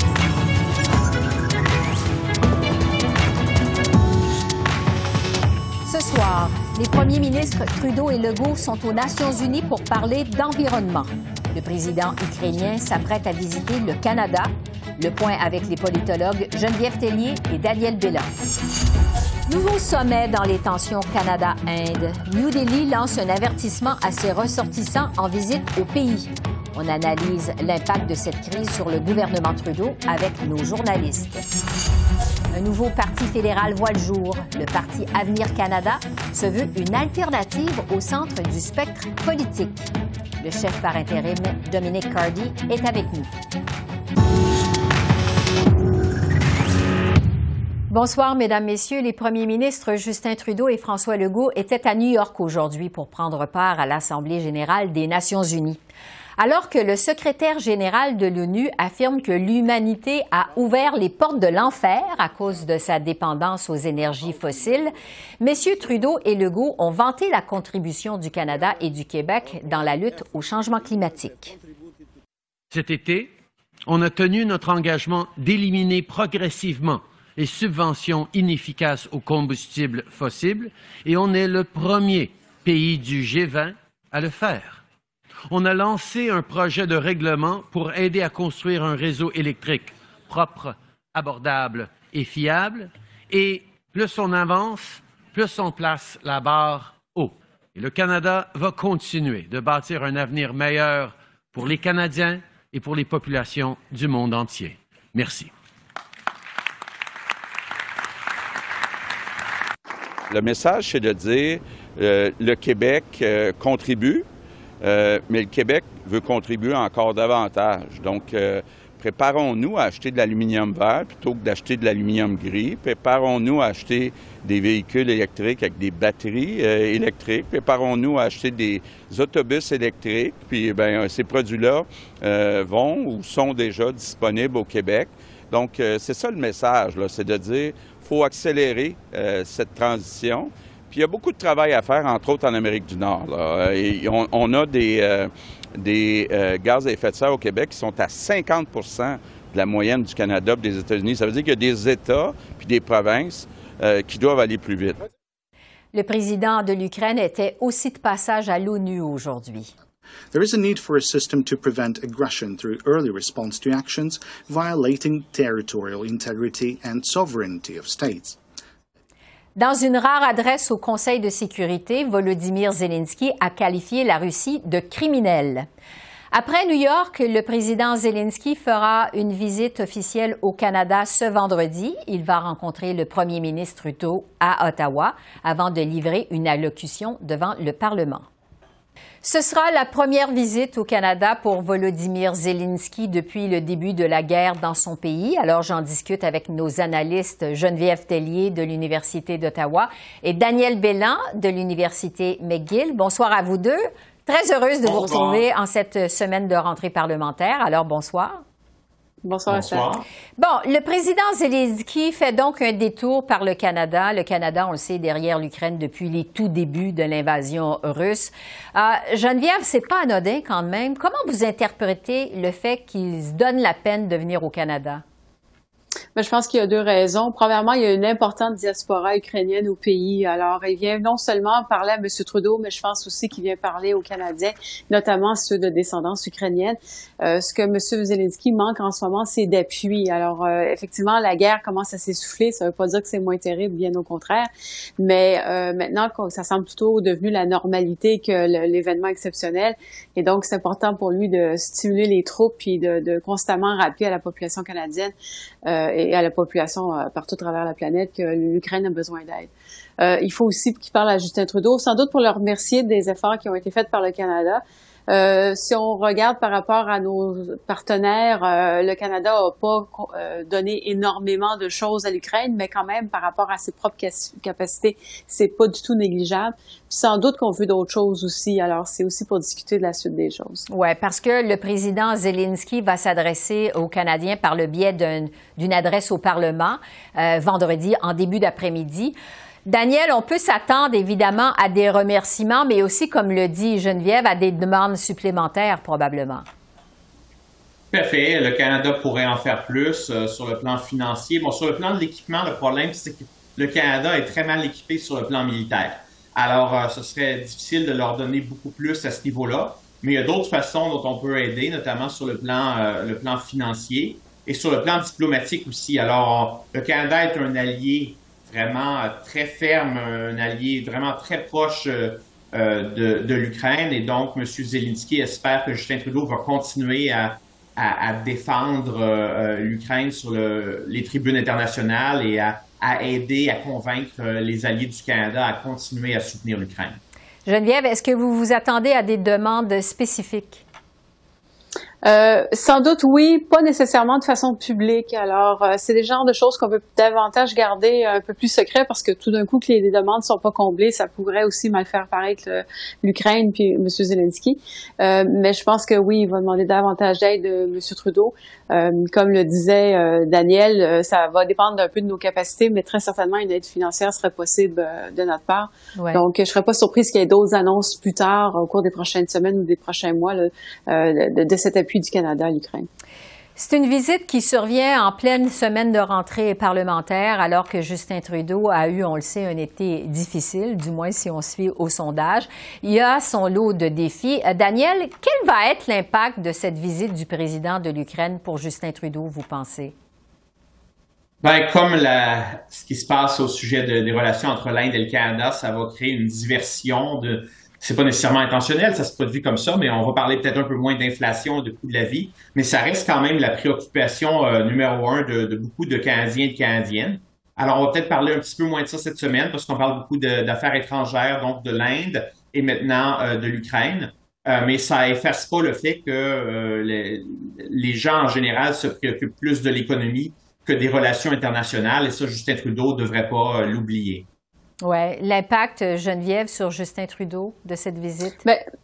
Ce soir, les premiers ministres Trudeau et Legault sont aux Nations unies pour parler d'environnement. Le président ukrainien s'apprête à visiter le Canada. Le point avec les politologues Geneviève Tellier et Daniel Bélan. Nouveau sommet dans les tensions Canada-Inde. New Delhi lance un avertissement à ses ressortissants en visite au pays. On analyse l'impact de cette crise sur le gouvernement Trudeau avec nos journalistes. Un nouveau parti fédéral voit le jour. Le parti Avenir Canada se veut une alternative au centre du spectre politique. Le chef par intérim, Dominique Cardy, est avec nous. Bonsoir, Mesdames, Messieurs. Les premiers ministres Justin Trudeau et François Legault étaient à New York aujourd'hui pour prendre part à l'Assemblée générale des Nations unies. Alors que le secrétaire général de l'ONU affirme que l'humanité a ouvert les portes de l'enfer à cause de sa dépendance aux énergies fossiles, messieurs Trudeau et Legault ont vanté la contribution du Canada et du Québec dans la lutte au changement climatique. Cet été, on a tenu notre engagement d'éliminer progressivement les subventions inefficaces aux combustibles fossiles et on est le premier pays du G20 à le faire on a lancé un projet de règlement pour aider à construire un réseau électrique propre, abordable et fiable. Et plus on avance, plus on place la barre haut. Et le Canada va continuer de bâtir un avenir meilleur pour les Canadiens et pour les populations du monde entier. Merci. Le message, c'est de dire euh, le Québec euh, contribue, euh, mais le Québec veut contribuer encore davantage. Donc, euh, préparons-nous à acheter de l'aluminium vert plutôt que d'acheter de l'aluminium gris. Préparons-nous à acheter des véhicules électriques avec des batteries euh, électriques. Préparons-nous à acheter des autobus électriques. Puis, ben, ces produits-là vont ou sont déjà disponibles au Québec. Donc, c'est ça le message, c'est de dire faut accélérer cette transition il y a beaucoup de travail à faire, entre autres en Amérique du Nord. on, a des, euh, euh, gaz à effet de serre au Québec qui sont à 50% de la moyenne du Canada et des États-Unis. Ça veut dire qu'il y a des États puis des provinces euh, qui doivent aller plus vite. Le président de l'Ukraine était aussi de passage à l'ONU aujourd'hui. There is a need for a system to prevent aggression through early response to actions violating territorial integrity and sovereignty of states. Dans une rare adresse au Conseil de sécurité, Volodymyr Zelensky a qualifié la Russie de criminelle. Après New York, le président Zelensky fera une visite officielle au Canada ce vendredi. Il va rencontrer le premier ministre Trudeau à Ottawa avant de livrer une allocution devant le Parlement. Ce sera la première visite au Canada pour Volodymyr Zelensky depuis le début de la guerre dans son pays. Alors j'en discute avec nos analystes Geneviève Tellier de l'Université d'Ottawa et Daniel Bélan de l'Université McGill. Bonsoir à vous deux. Très heureuse de vous retrouver en cette semaine de rentrée parlementaire. Alors bonsoir. Bonsoir, Bonsoir. Bon, le président Zelensky fait donc un détour par le Canada. Le Canada, on le sait, derrière l'Ukraine depuis les tout débuts de l'invasion russe. Euh, Geneviève, c'est pas anodin quand même. Comment vous interprétez le fait qu'il se donne la peine de venir au Canada? Mais je pense qu'il y a deux raisons. Premièrement, il y a une importante diaspora ukrainienne au pays. Alors, il vient non seulement parler à M. Trudeau, mais je pense aussi qu'il vient parler aux Canadiens, notamment ceux de descendance ukrainienne. Euh, ce que M. Zelensky manque en ce moment, c'est d'appui. Alors, euh, effectivement, la guerre commence à s'essouffler. Ça ne veut pas dire que c'est moins terrible, bien au contraire. Mais euh, maintenant, ça semble plutôt devenu la normalité que l'événement exceptionnel. Et donc, c'est important pour lui de stimuler les troupes puis de, de constamment rappeler à la population canadienne euh, et à la population euh, partout à travers la planète que l'Ukraine a besoin d'aide. Euh, il faut aussi qu'il parle à Justin Trudeau, sans doute pour le remercier des efforts qui ont été faits par le Canada. Euh, si on regarde par rapport à nos partenaires, euh, le Canada n'a pas euh, donné énormément de choses à l'Ukraine, mais quand même par rapport à ses propres capacités, c'est pas du tout négligeable. sans doute qu'on veut d'autres choses aussi. Alors c'est aussi pour discuter de la suite des choses. Ouais, parce que le président Zelensky va s'adresser aux Canadiens par le biais d'une adresse au Parlement vendredi en début d'après-midi. Daniel, on peut s'attendre évidemment à des remerciements, mais aussi, comme le dit Geneviève, à des demandes supplémentaires probablement. Tout à fait. Le Canada pourrait en faire plus euh, sur le plan financier. Bon, sur le plan de l'équipement, le problème, c'est que le Canada est très mal équipé sur le plan militaire. Alors, euh, ce serait difficile de leur donner beaucoup plus à ce niveau-là. Mais il y a d'autres façons dont on peut aider, notamment sur le plan, euh, le plan financier et sur le plan diplomatique aussi. Alors, le Canada est un allié vraiment euh, très ferme, un allié vraiment très proche euh, euh, de, l'Ukraine. Et donc, M. Zelensky espère que Justin Trudeau va continuer à, défendre l'Ukraine sur les tribunes internationales et à, aider, à convaincre les alliés du Canada à continuer à soutenir l'Ukraine. Geneviève, est-ce que vous vous attendez à des demandes spécifiques? Euh, sans doute oui, pas nécessairement de façon publique. Alors, euh, c'est des genres de choses qu'on peut davantage garder un peu plus secret parce que tout d'un coup que les, demandes demandes sont pas comblées, ça pourrait aussi mal faire paraître l'Ukraine puis M. Zelensky. Euh, mais je pense que oui, il va demander davantage d'aide de M. Trudeau. comme le disait Daniel, ça va dépendre un peu de nos capacités, mais très certainement une aide financière serait possible de notre part. Donc, je serais pas surprise qu'il y ait d'autres annonces plus tard au cours des prochaines semaines ou des prochains mois de, de cet appui du Canada à l'Ukraine. C'est une visite qui survient en pleine semaine de rentrée parlementaire, alors que Justin Trudeau a eu, on le sait, un été difficile, du moins si on suit au sondage. Il y a son lot de défis. Euh, Daniel, quel va être l'impact de cette visite du président de l'Ukraine pour Justin Trudeau, vous pensez? Ben, comme la, ce qui se passe au sujet des relations entre l'Inde et le Canada, ça va créer une diversion de, c'est pas nécessairement intentionnel, ça se produit comme ça, mais on va parler peut-être un peu moins d'inflation, de coût de la vie, mais ça reste quand même la préoccupation euh, numéro un de, beaucoup de Canadiens et de Canadiennes. Alors, on va peut-être parler un petit peu moins de ça cette semaine parce qu'on parle beaucoup d'affaires étrangères, donc de l'Inde et maintenant euh, de l'Ukraine. Euh, mais ça efface pas le fait que les, les, gens en général se préoccupent plus de l'économie que des relations internationales et ça, Justin Trudeau ne devrait pas l'oublier. Oui, l'impact, Geneviève, sur Justin Trudeau de cette visite? Bien,